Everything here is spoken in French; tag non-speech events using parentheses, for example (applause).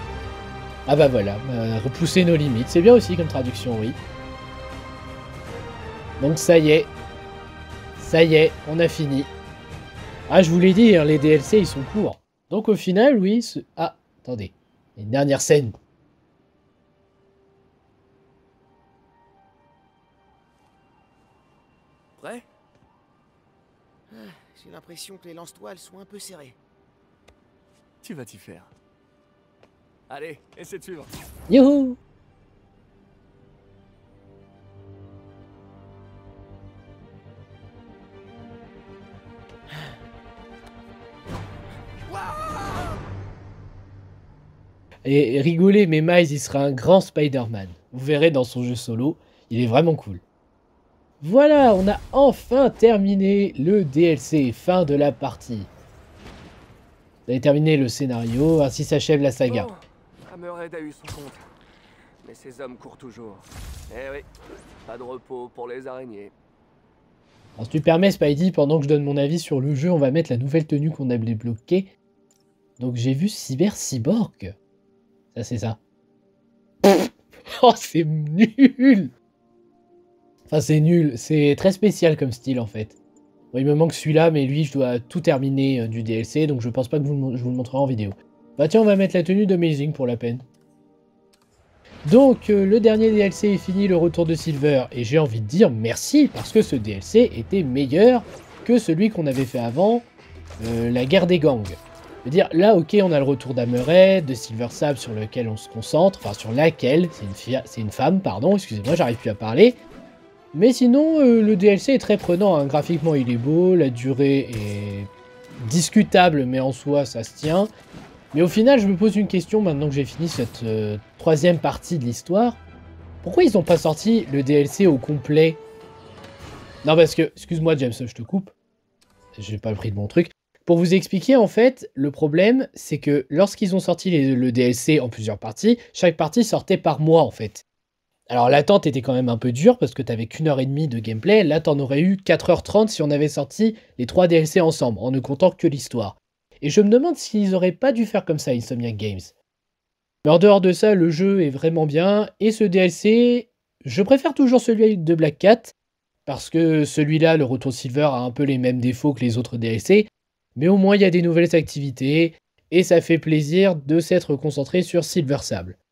Ah bah voilà, euh, repousser nos limites, c'est bien aussi comme traduction, oui. Donc ça y est, ça y est, on a fini. Ah, je vous l'ai dit, hein, les DLC, ils sont courts. Donc au final, oui, ce... Ah, attendez, une dernière scène. Prêt J'ai l'impression que les lance-toiles sont un peu serrées. Tu vas t'y faire. Allez, essaie de suivre. Youhou Et rigolez, mais Miles, il sera un grand Spider-Man. Vous verrez dans son jeu solo, il est vraiment cool. Voilà, on a enfin terminé le DLC, fin de la partie. Vous avez terminé le scénario, ainsi s'achève la saga. Hammerhead a eu son compte. Mais ces hommes courent toujours. Eh oui, pas de repos pour les araignées. Alors, si tu permets, Spidey, pendant que je donne mon avis sur le jeu, on va mettre la nouvelle tenue qu'on a débloquée. Donc j'ai vu Cyber Cyborg. Ça, c'est ça. (laughs) oh, c'est nul C'est nul. C'est très spécial comme style, en fait. Bon, il me manque celui-là, mais lui, je dois tout terminer euh, du DLC, donc je pense pas que je vous le montrerai en vidéo. Bah tiens, on va mettre la tenue d'Amazing pour la peine. Donc, euh, le dernier DLC est fini, le retour de Silver, et j'ai envie de dire merci, parce que ce DLC était meilleur que celui qu'on avait fait avant, euh, la guerre des gangs. Je veux dire, là, ok, on a le retour d'Amered, de Silver Sable sur lequel on se concentre, enfin sur laquelle, c'est une, une femme, pardon, excusez-moi, j'arrive plus à parler. Mais sinon, euh, le DLC est très prenant, hein. graphiquement il est beau, la durée est discutable, mais en soi ça se tient. Mais au final, je me pose une question maintenant que j'ai fini cette euh, troisième partie de l'histoire. Pourquoi ils n'ont pas sorti le DLC au complet? Non, parce que, excuse-moi James, je te coupe. J'ai pas pris de mon truc. Pour vous expliquer, en fait, le problème, c'est que lorsqu'ils ont sorti le DLC en plusieurs parties, chaque partie sortait par mois, en fait. Alors l'attente était quand même un peu dure parce que t'avais qu'une heure et demie de gameplay. Là, t'en aurais eu 4h30 si on avait sorti les trois DLC ensemble, en ne comptant que l'histoire. Et je me demande s'ils auraient pas dû faire comme ça, Insomniac Games. Mais en dehors de ça, le jeu est vraiment bien. Et ce DLC, je préfère toujours celui de Black Cat. Parce que celui-là, le Retour Silver, a un peu les mêmes défauts que les autres DLC. Mais au moins, il y a des nouvelles activités. Et ça fait plaisir de s'être concentré sur Silver Sable.